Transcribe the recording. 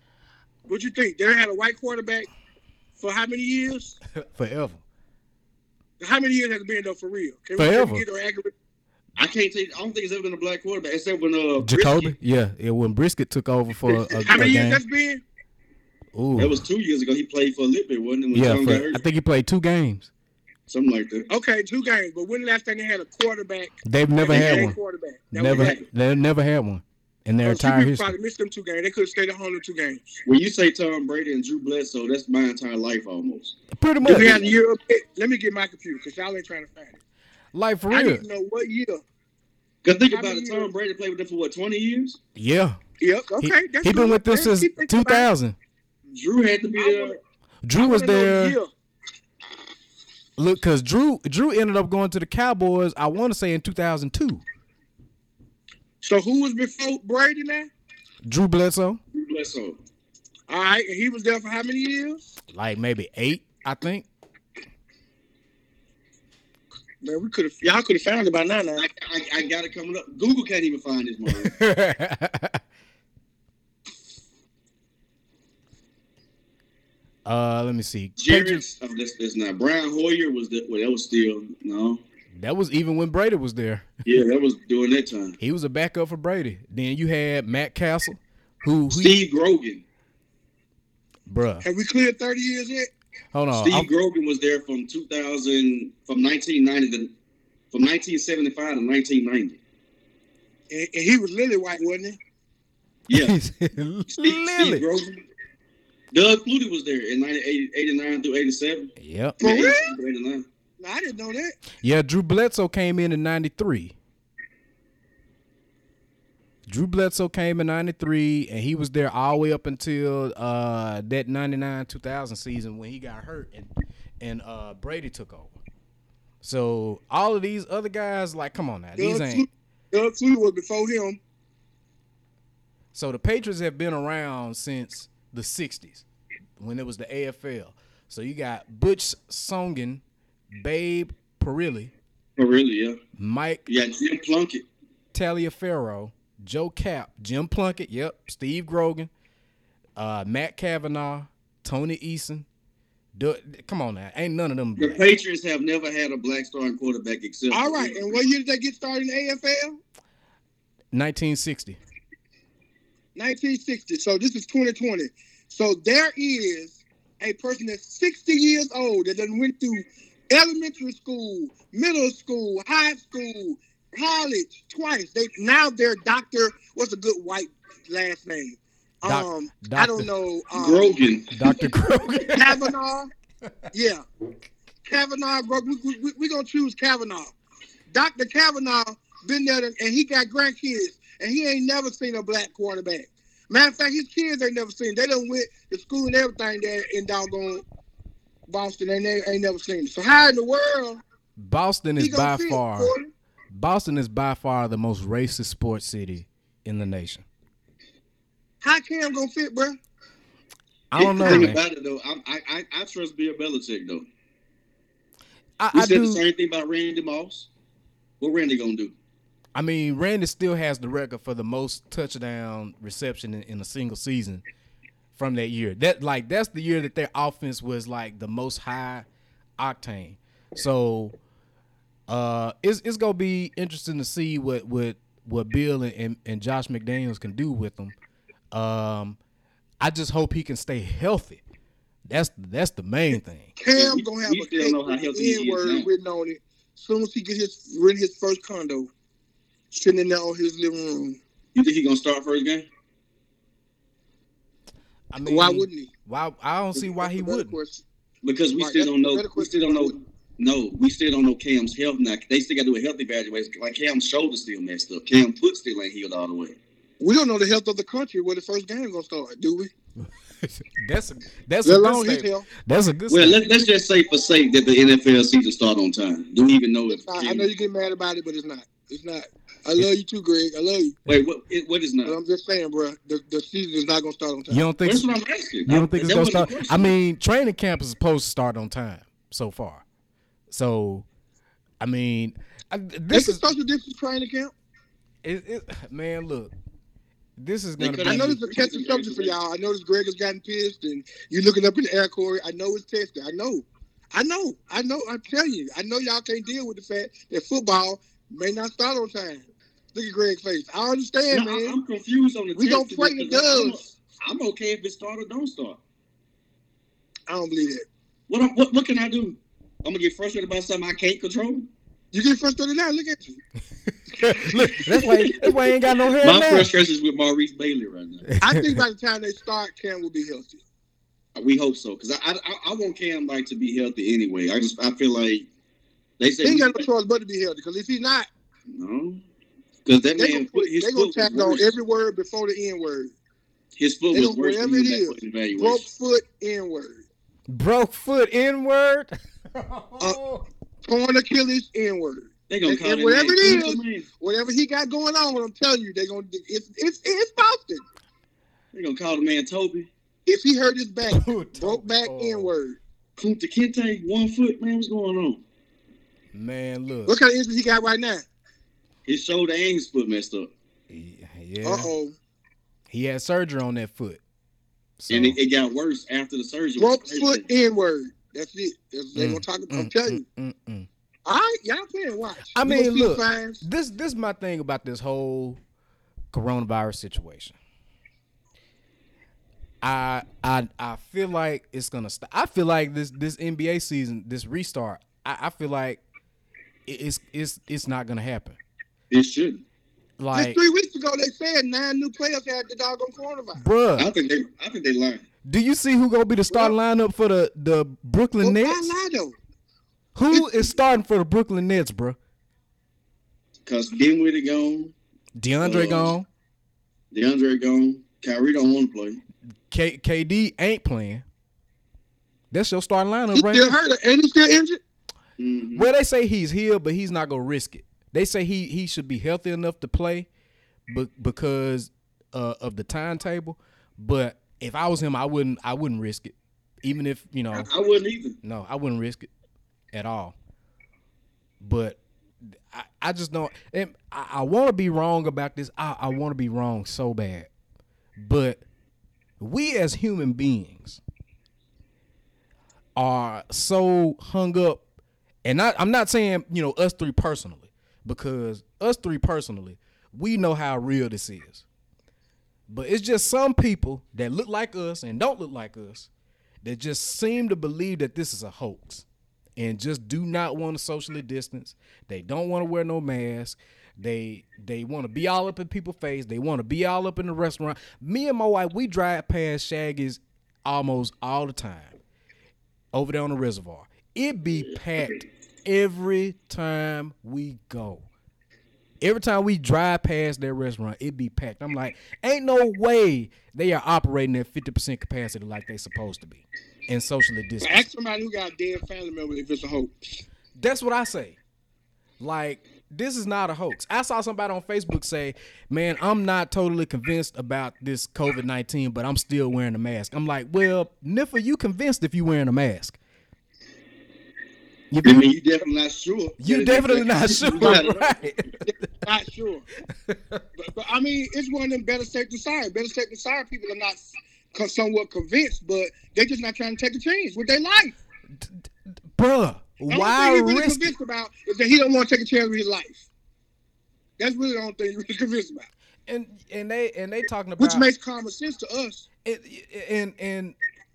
What you think? They had a white quarterback for how many years? Forever. How many years has it been though for real? Can Forever. We get an accurate? I can't take. I don't think it's ever been a black quarterback except when uh Jacoby. Brisket. Yeah, yeah. When Brisket took over for a, How a many years game. that's been? Ooh. That was two years ago. He played for a little bit, wasn't it? When yeah, Tom for, got I hurt, think he played two games. something like that. Okay, two games. But when the last time they had a quarterback? They've never they had a one. Quarterback. That was Never. it. They never had one in their Oh, Two entire people history. probably missed them two games. They could have stayed at home them two games. When you say Tom Brady and Drew Bledsoe, that's my entire life almost. Pretty If we had much. a year up there- let me get my computer because y'all ain't trying to find it. Like for I real. need to know what year. Cause think How about many it, Tom years? Brady played with them for what twenty years. Yeah. Yep. He, Okay. that's he been good. with them Let's since keep thinking two about it. thousand. Drew had to be I there. wanna- Drew was I wanna know the there. year. Look, because Drew Drew ended up going to the Cowboys. I want to say in two thousand two. So who was before Brady now? Drew Bledsoe, Drew Bledsoe. All right, and he was there for how many years? like maybe eight, I think. Man, we could have y'all could have found it by now. now. I, I, I got it coming up. Google can't even find this man. uh, let me see. Jared, Patriots- oh, that's, that's not Brian Hoyer was that. Well, that was still no. That was even when Brady was there. Yeah, that was during that time. He was a backup for Brady. Then you had Matt Castle, who, who Steve Grogan. bruh. Have we cleared thirty years yet? Hold on. Steve Uh, I'm- Grogan was there from 2000, from 1990 to, from 1975 to 1990. And, and he was lily white, wasn't he? Yeah, Steve, Steve Lily. Grogan. Doug Flutie was there in 1989 through 87. Yep. For real? 87 through 89. No, I didn't know that. Yeah, Drew Bledsoe came in in 93. Drew Bledsoe came in 93 and he was there all the way up until uh that 99 2000 season when he got hurt and and uh Brady took over. So all of these other guys like come on now. These Doug ain't Flutie- Doug Flutie was before him. So the Patriots have been around since the 60s when it was the AFL. So you got Butch Songen, Babe Perilli, Oh, really? Yeah. Mike Yeah, Jim Plunkett. Taliaferro, Joe Cap, Jim Plunkett, yep, Steve Grogan, uh, Matt Kavanaugh, Tony Eason. Du- come on now, ain't none of them. The black. Patriots have never had a black starting quarterback except. All right, and what year did they get started in the AFL? 1960. 1960. So this is 2020. So there is a person that's 60 years old that done went through elementary school, middle school, high school, college twice. They now they're doctor. What's a good white last name? Doc- um, Doctor, I don't know. Um, Grogan. Dr. Grogan. Kavanaugh. Yeah, Kavanaugh. Gro- We, we, we, we gonna choose Kavanaugh. Doctor Kavanaugh been there, and he got grandkids, and he ain't never seen a black quarterback. Matter of fact, his kids ain't never seen. They done went to school and everything there in doggone Boston, and they ain't never seen. it. So how in the world Boston he is gonna by fit, far Corey? Boston is by far the most racist sports city in the nation. How Cam gonna fit, bro? I don't know, Think man. about it though. I, I I I trust Bill Belichick though. I, We I said the do. same thing about Randy Moss. What Randy gonna do? I mean, Randy still has the record for the most touchdown reception in, in a single season from that year. That like that's the year that their offense was like the most high octane. So uh it's it's gonna be interesting to see what what what Bill and, and, and Josh McDaniels can do with them. Um I just hope he can stay healthy. That's that's the main thing. Cam We- gonna have we a still cake know how with the healthy he is N-word now. written on it. Soon as he get his rent his first condo, sitting in there on his living room. You think he gonna start first game? I mean why wouldn't he? why I don't see why That's he a better wouldn't. question. Because we Right, still that's don't a know. better We question. still don't know. No, we still don't know Cam's health now. They still got to do a health evaluation. Like Cam's shoulder's still messed up. Cam foot still ain't healed all the way. We don't know the health of the country where the first game gonna start, do we? that's a that's a good Let alone his statement. health. That's a good Well, statement. let, let's just say for sake that the NFL season start on time. Do we even know if? I, I know you get mad about it, but it's not. It's not. I love you too, Greg. I love you. Wait, what? It, what is But now? I'm just saying, bro, the, the season is not gonna start on time. You don't think That's what I'm asking. You don't think That it's gonna wasn't start? the question. I mean, training camp is supposed to start on time so far. So, I mean, I, this This is is social distance training camp. it, it, man. Look, this is They gonna could I be. know this is a testing subject for y'all. I know this Greg has gotten pissed and you looking up in the air, Corey. I know it's tested. I know. I know. I know. I tell you. I know y'all can't deal with the fact that football may not start on time. Look at Greg's face. I understand, No, I- man. I'm confused on the we test don't play the because I'm- doves. I'm okay if it start or don't start. I don't believe that. What, I'm- what what can I do? I'm gonna get frustrated about something I can't control. You get frustrated now. Look at you. look, that's why. That's why I ain't got no hair My now. frustration is with Maurice Bailey right now. I think by the time they start, Cam will be healthy. We hope so because I, I I- I want Cam like to be healthy anyway. I just I feel like they He say ain't got no choice but to be healthy because if he's not, no because that they man gonna put put, his they gonna foot tap was on worse. every word before the N word. his foot they was gonna- worse than whatever it his is, foot evaluation. Broke foot N word. Broke foot inward. Uh, Torn Achilles N word. They gonna and- call and him whatever that. it Who's is- the man? Whatever he got going on, I'm telling you, they gonna it's it's it's Boston. They gonna call the man Toby. If he hurt his back, Dude, broke back oh, N word. Kunta Kinte, one foot, man. What's going on? Man, What look. kind of injury he got right now? His shoulder and his foot messed up, Yeah, Uh oh, he had surgery on that foot. So, and it, it got worse after the surgery. broke It's crazy. foot N word. That's it. That's, they Mm, gonna talk. I'm mm, telling you. mm, mm, mm. All right, y'all playing watch. I We mean, gonna see the look. signs. This this my thing about this whole coronavirus situation. I I I feel like it's gonna stop. I feel like this this NBA season, this restart. I, I feel like it- it's it's it's not gonna happen. It should. Like, Just three weeks ago, they said nine new players had the doggone coronavirus. I bruh, think they. I think they lying. do you see who gonna be the starting lineup for the the Brooklyn Well, why Nets? lie though? Who is starting for the Brooklyn Nets, bruh? Cause Dinwiddie gone, DeAndre Uh, gone. DeAndre gone, Kyrie don't want to play. K- KD ain't playing. That's your starting He lineup right still now. hurt, and he still injured. Mhm. Well, they say he's healed, but he's not gonna risk it. They say he he should be healthy enough to play, but because uh, of the timetable. But if I was him, I wouldn't I wouldn't risk it, even if you know I wouldn't either. no, I wouldn't risk it at all. But I, I just don't. And I, I want to be wrong about this. I, I want to be wrong so bad. But we as human beings are so hung up, and I, I'm not saying you know us three personally, because us three personally, we know how real this is. But it's just some people that look like us and don't look like us that just seem to believe that this is a hoax and just do not want to socially distance. They don't want to wear no mask. They they want to be all up in people's face. They want to be all up in the restaurant. Me and my wife, we drive past Shaggy's almost all the time over there on the reservoir. It be packed every time we go. Every time we drive past their restaurant, it be packed. I'm like, ain't no way they are operating at 50% capacity like they supposed to be and socially But distanced. Ask somebody who got a dead family member if it's a hoax. That's what I say. Like, this is not a hoax. I saw somebody on Facebook say, Man, I'm not totally convinced about this COVID 19, but I'm still wearing a mask. I'm like, Well, Niffa, you convinced if you wearing a mask. You, I mean, you definitely not sure. you definitely not sure, right? Not sure. but, but I mean, it's one of them better safe than sorry. Better safe than sorry. People are not co- somewhat convinced, but they're just not trying to take a chance with their life. Bruh, The only why thing he's really risk convinced about is that he don't want to take a chance with his life. That's really the only thing he's really convinced about, and and they and they talking about which makes common sense to us. and, and and